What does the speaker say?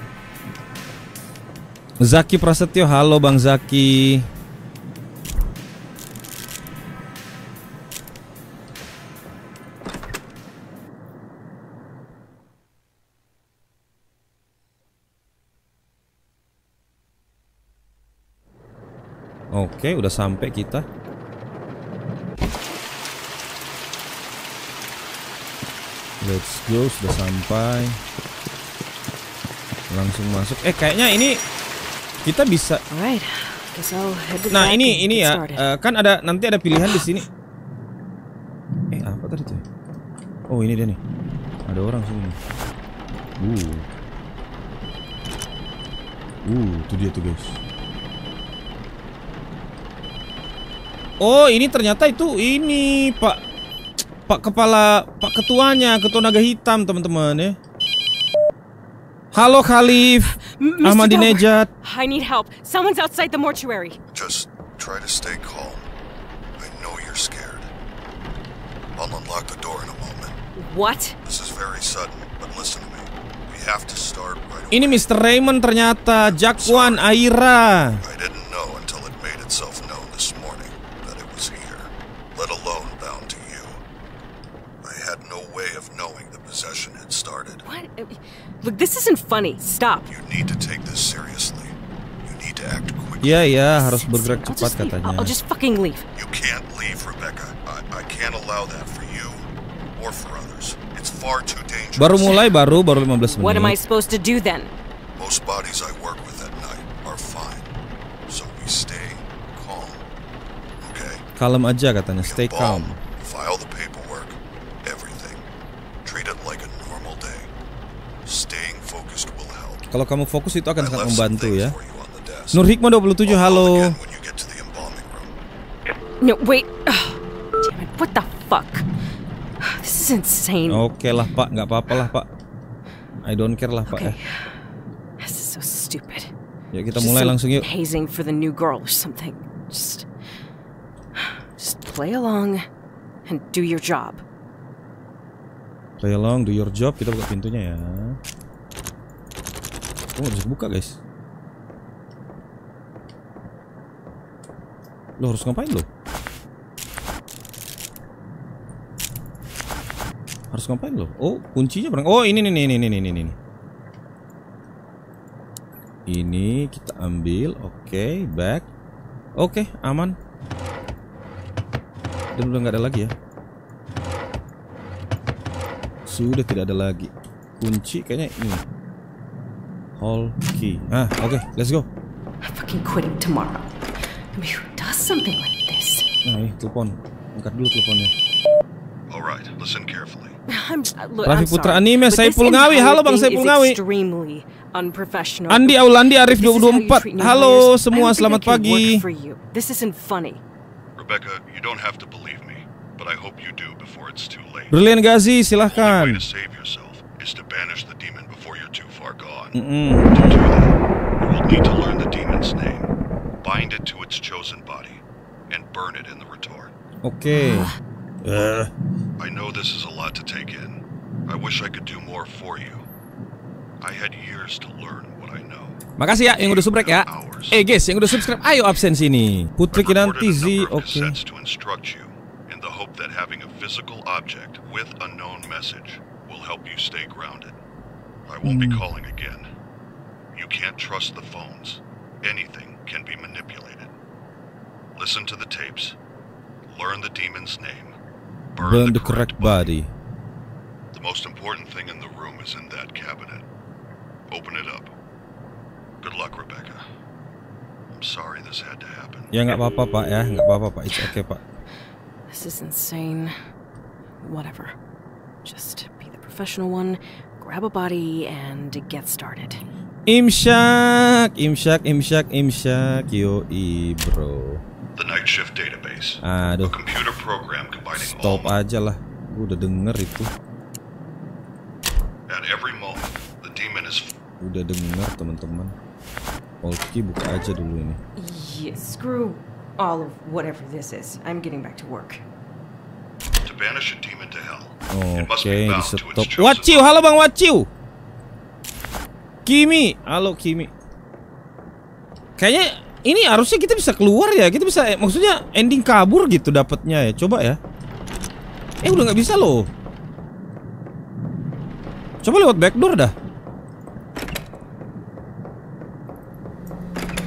Zaki Prasetyo, halo Bang Zaki. Oke, udah sampai kita. Let's go, sudah sampai. Langsung masuk. Eh, kayaknya ini kita bisa. Nah, ini ini ya, eh, kan ada nanti ada pilihan di sini. Eh, apa tadi tuh? Oh, ini dia nih. Ada orang sini. Uh. Uh, itu dia tuh, guys. Oh, ini ternyata itu ini, Pak Pak kepala Pak ketuanya, ketua naga hitam, teman-teman ya. Halo Khalif, M-. Ahmadinejad. I need help. Someone's outside the mortuary. Just try to stay calm. I know you're scared. I'll unlock the door in a moment. What? This is very sudden, but listen to me. We have to start right away. Ini Mr. Raymond ternyata, Jakwan, Aira. I Look, this isn't funny. Stop. You need to take this seriously. You need to act quickly. Iya ya, harus bergerak I'll cepat just leave. katanya. I'll, I'll just fucking leave. You can't leave, Rebecca. I, I can't allow that for you or for others. It's far too dangerous. Baru mulai baru baru 15 menit. What am I supposed to do then? Most bodies I work with at night are fine. So we stay calm. Okay? Kalem aja katanya, stay Embalm, calm. Kalau kamu fokus itu akan sangat membantu ya. Nur Hikmah 27, I'll call halo. No, wait. Ugh, damn it. What the fuck? This is insane. Oke lah Pak, nggak apa-apa lah Pak. I don't care lah Pak ya. Okay. This is so stupid. Yuk kita Just mulai langsung yuk. Hazing for the new girl or something. Just, just play along and do your job. Play along, do your job. Kita buka pintunya ya. Oh, bisa buka guys. Lo harus ngapain lo? Harus ngapain lo? Oh, kuncinya barang. Oh, ini nih, nih, nih, nih, nih. Ini kita ambil. Oke, back. Oke, aman. Dan udah nggak ada lagi ya. Sudah tidak ada lagi. Kunci kayaknya ini. Hall key. Ah, oke, let's go. I'm fucking quitting tomorrow. I mean, who does something like this? Nah, ini telepon. Angkat dulu teleponnya. All right, listen carefully. I'm, uh, look, Raffi I'm Putra sorry, Anime, Saiful this Ngawi. Halo, Bang Saiful is Ngawi. extremely unprofessional. Andi Aulandi Arif If this is how you 224. treat new Halo I semua, selamat I pagi. work for you. This isn't funny. Rebecca, you don't have to believe me, but I hope you do before it's too late. Brilliant Gazi, The only way silahkan. Mm-mm. To do that, you will need to learn the demon's name, bind it to its chosen body, and burn it in the retort. Oke. Eh, I know this is a lot to take in. I wish I could do more for you. I had years to learn what I know. makasih ya yang udah subrek ya. Eh guys, yang udah subscribe, ayo absen sini. Putri Kinanti Z, oke. cassettes to instruct you, in the hope that having a physical object with a known message will help you stay grounded. I won't be hmm. calling again. You can't trust the phones. Anything can be manipulated. Listen to the tapes. Learn the demon's name. Burn the correct body. The most important thing in the room is in that cabinet. Open it up. Good luck, Rebecca. I'm sorry this had to happen. Ya nggak apa-apa pak ya, nggak apa-apa pak. It's okay pak. This is insane. Whatever. Just be the professional one, grab a body, and get started. Imsyak, imsyak, imsyak, imsyak. Yoi bro. The night shift database. Aduh, A computer program combining stop all aja lah. Gue udah denger itu. At every moment, the demon is Udah denger teman-teman. Oke, buka aja dulu ini. Yeah, screw all of whatever this is. I'm getting back to work. Oke, must di stop. Waciu, halo Bang Waciu. Kimi, halo Kimi. Kayaknya ini harusnya kita bisa keluar ya. Kita bisa eh, maksudnya ending kabur gitu dapatnya ya. Coba ya. Eh udah nggak bisa loh. Coba lewat backdoor dah.